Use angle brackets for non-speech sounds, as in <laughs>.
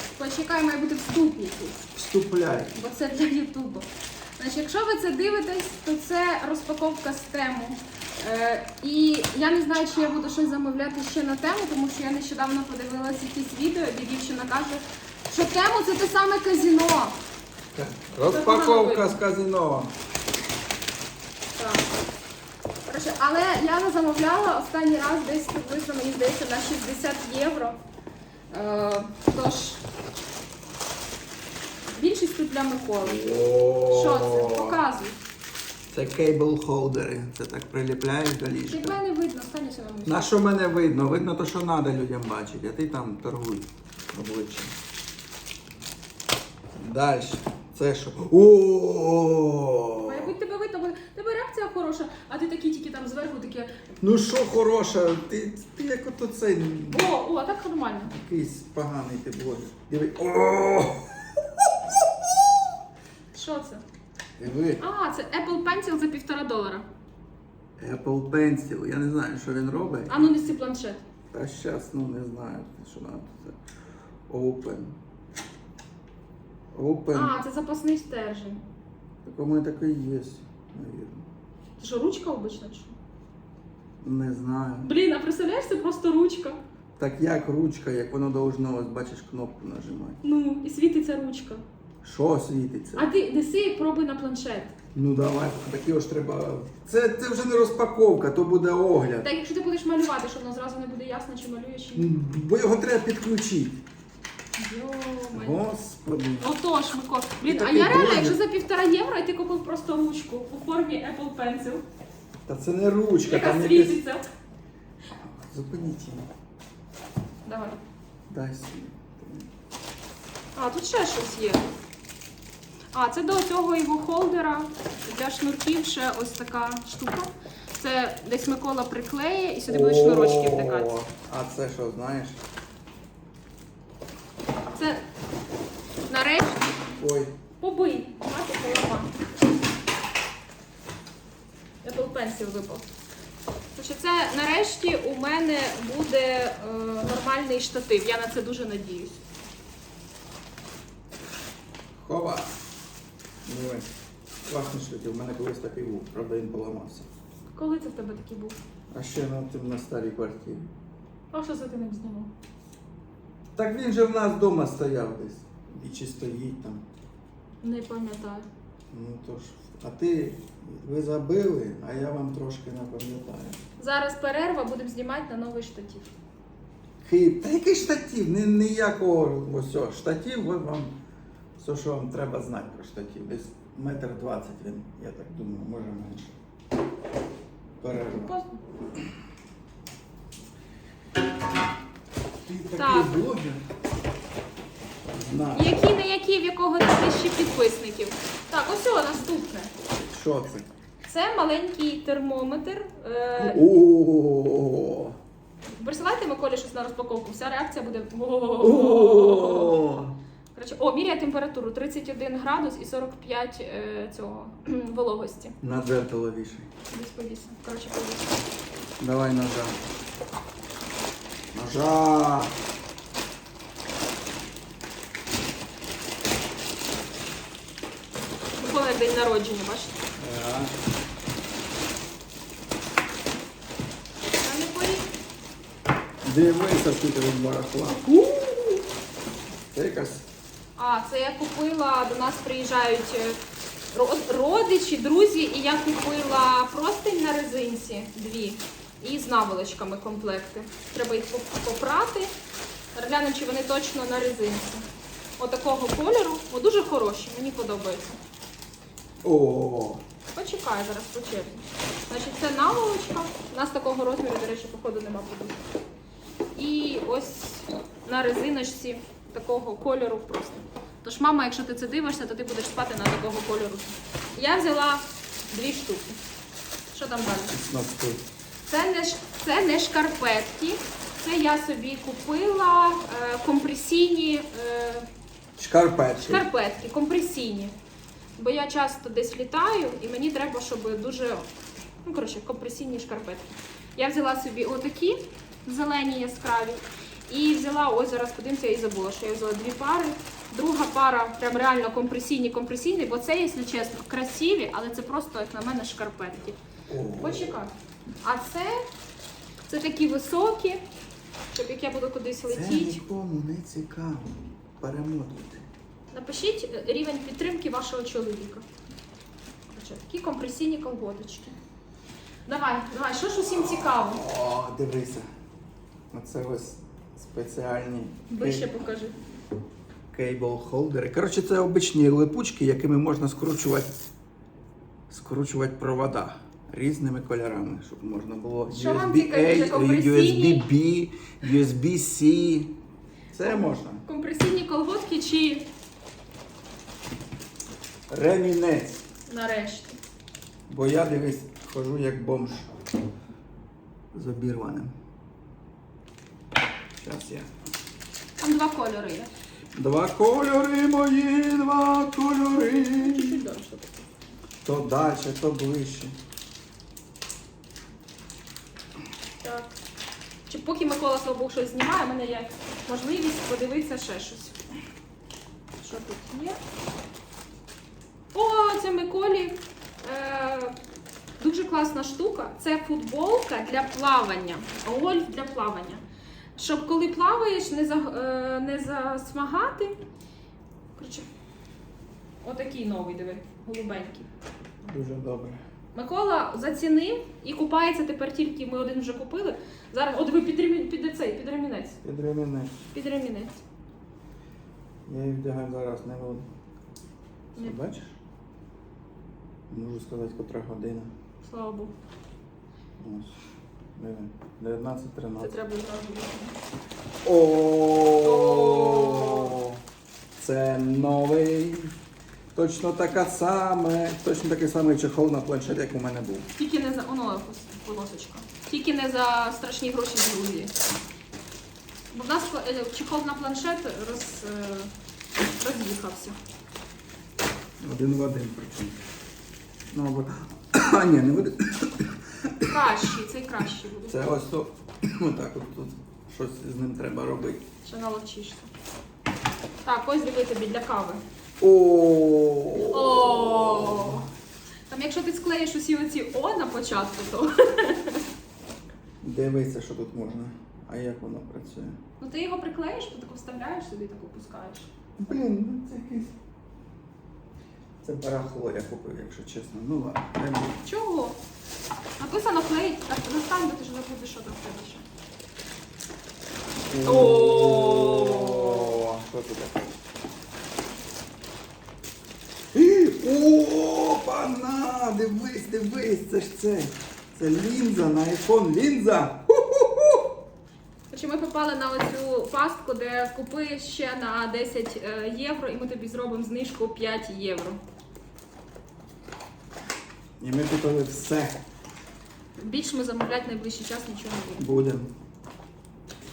Почекай, має бути вступ якийсь, вступляй. бо це для Ютубу. Значить, якщо ви це дивитесь, то це розпаковка з тему. Е, і я не знаю, чи я буду щось замовляти ще на тему, тому що я нещодавно подивилася якісь відео, де дівчина каже, що тему це те саме казіно. Розпаковка з казино. Коротше, але я не замовляла останній раз десь приблизно, мені здається, на 60 євро. Е, тож, більшість тут для Миколи. Що це? Показуй. Це кейбл холдери. Це так приліпляєш до Як ліжка. мене видно, останнє що нам На що мене видно? Видно то, що треба людям бачити, а ти там торгуй обличчям. Далі. Це що? О! Бо тебе реакція хороша, а ти такий тільки там зверху таке. Ну що хороша, ти, ти як ото цей О, о, так нормально. якийсь поганий ти блогер. Диви. О! Що це? Диви. А, це Apple Pencil за півтора долара. Apple Pencil. Я не знаю, що він робить. А ну неси планшет. А зараз, ну не знаю, що нам тут. Open. Open. А, це запасний стержень. Так у мене такий є, навірно. Це що, ручка обична? чи? Не знаю. Блін, а представляєш, це просто ручка. Так як ручка, як воно должно, ось бачиш, кнопку нажимати. Ну, і світиться ручка. Що світиться? А ти неси, пробуй на планшет. Ну давай, такі ж треба. Це, це вже не розпаковка, то буде огляд. Так, якщо ти будеш малювати, що воно зразу не буде ясно, чи малюєш, чи ні. Бо його треба підключити. Господи. Отож, Микола. Блін, а Такий я реально, якщо за півтора євро, і ти купив просто ручку у формі Apple Pencil, Та це не ручка, яка там якесь. світиться. Зупиніть її. Давай. Дай сюди. А, тут ще щось є. А, це до цього його холдера для шнурків ще ось така штука. Це десь Микола приклеє і сюди будуть шнурочки втикати. А це що, знаєш? Це нарешті Ой, побий. Мати голова. Apple Pencil випав. Тож це нарешті у мене буде е, нормальний штатив. Я на це дуже надіюсь. хова. Диви. Класний штатив. У мене колись такий був, правда він поламався. Коли це в тебе такий був? А ще на, тим на старій квартирі. А що за ти ним знімав? Так він же в нас вдома стояв десь. І чи стоїть там. Не пам'ятаю. Ну то ж. А ти, ви забили, а я вам трошки напам'ятаю. Зараз перерва, будемо знімати на новий штатив. Хип. Та який штатив? Ні, ніякого ось штатив, ви вам все, що вам треба знати про штатив. Десь метр двадцять він, я так думаю, може менше. Перерва. Поздно. Ти такий Так. блогер. Знаю. Які не які, в якого тисячі підписників. Так, ось о, наступне. Що це? Це маленький термометр. Е, О. Присилайте Миколі щось на розпаковку. Вся реакція буде. О. Коротше, о, міряє температуру 31 градус і 45 е, цього вологості. На дзеркало вішай. Десь повісимо. Коротше, повісимо. Давай ножа. Ножа. Микола як день народження, бачите? Не. Дивися, скільки від барахла. Це якась. А, це я купила, до нас приїжджають е, родичі, друзі, і я купила простинь на резинці дві і з наволочками комплекти. Треба їх попрати. Глянемо, чи вони точно на резинці. Отакого кольору. О, дуже хороші, мені подобається. О. Почекай зараз по черзі. Значить, це наволочка. У нас такого розміру, до речі, походу нема подушки. І ось на резиночці такого кольору просто. Тож, мама, якщо ти це дивишся, то ти будеш спати на такого кольору. Я взяла дві штуки. Що там далі? Це не, це не шкарпетки. Це я собі купила е, компресійні е, Шкарпетки. шкарпетки, компресійні. Бо я часто десь літаю, і мені треба, щоб дуже. Ну, коротше, компресійні шкарпетки. Я взяла собі отакі зелені яскраві. І взяла, ось зараз подивимося, я і забула, що я взяла дві пари. Друга пара прям реально компресійні, компресійні, бо це, якщо чесно, красиві, але це просто, як на мене, шкарпетки. Почекай. А це, це такі високі, щоб як я буду кудись це летіти. нікому не цікаво. Перемотуйте. Напишіть е, рівень підтримки вашого чоловіка. Такі компресійні колготочки. Давай, давай, що ж усім цікаво? О, дивися. Оце ось спеціальні Вище покажи. кейбл холдери. Коротше, це обичні липучки, якими можна скручувати, скручувати провода різними кольорами, щоб можна було USB-A. USB-B, USB-C. Це можна. Компресійні колготки чи Ремінець. нарешті? Бо я дивись, хожу як бомж з обірваним. Зараз я. Там два кольори є. Два кольори мої, два кольори. Чуть-чуть. То далі, то ближче. Так. Чи поки Микола слава Богу, щось знімає, у мене є можливість подивитися ще щось. Що тут є? О, це Миколі. Е, дуже класна штука. Це футболка для плавання. Гольф для плавання. Щоб коли плаваєш, не, за, е, не засмагати. Коротше, отакий новий, диви, голубенький. Дуже добре. Микола зацінив і купається тепер тільки ми один вже купили. Зараз, от ви під, під цей, під ремінець. Під ремінець. Під ремінець. Я їх вдягаю зараз не буду. Ні. Це бачиш? Можу сказати, котра година. Слава Богу. Ось. Диви. 19 Це треба зразу. О, це новий. Точно така саме, точно такий самий чехол на планшет, як у мене був. Тільки не за. Оно полосочка. Тільки не за страшні гроші з Грузії. Бо в нас е, чехол на планшет роз, е, роз'їхався. Один в один причому. Ну, або... <coughs> А, ні, не буде. Кращий, цей кращий буде. Це ось то. <coughs> Отак от тут щось з ним треба робити. Ще наловчишся. Так, ось диви тобі для кави. О. Там якщо ти склеїш усі оці О на початку, то <laughs> Дивися, що тут можна. А як воно працює? ну ти його приклеїш, ти тако вставляєш собі, так опускаєш. Блін, ну це якийсь. Це барахло я купив, якщо чесно. Ну ладно, дай мені. Чого? Написано клеїть, так достань, бо ти ж забудеш, що там в тебе ще. О, Що тут таке? І, О, пана! Дивись, дивись, це ж це. Це лінза на iPhone. Лінза! Ху-ху-ху! Хоча ми попали на оцю пастку, де купи ще на 10 е, євро, і ми тобі зробимо знижку 5 євро. І ми купили все. Більше ми замовляти найближчий час нічого не будемо. Будем.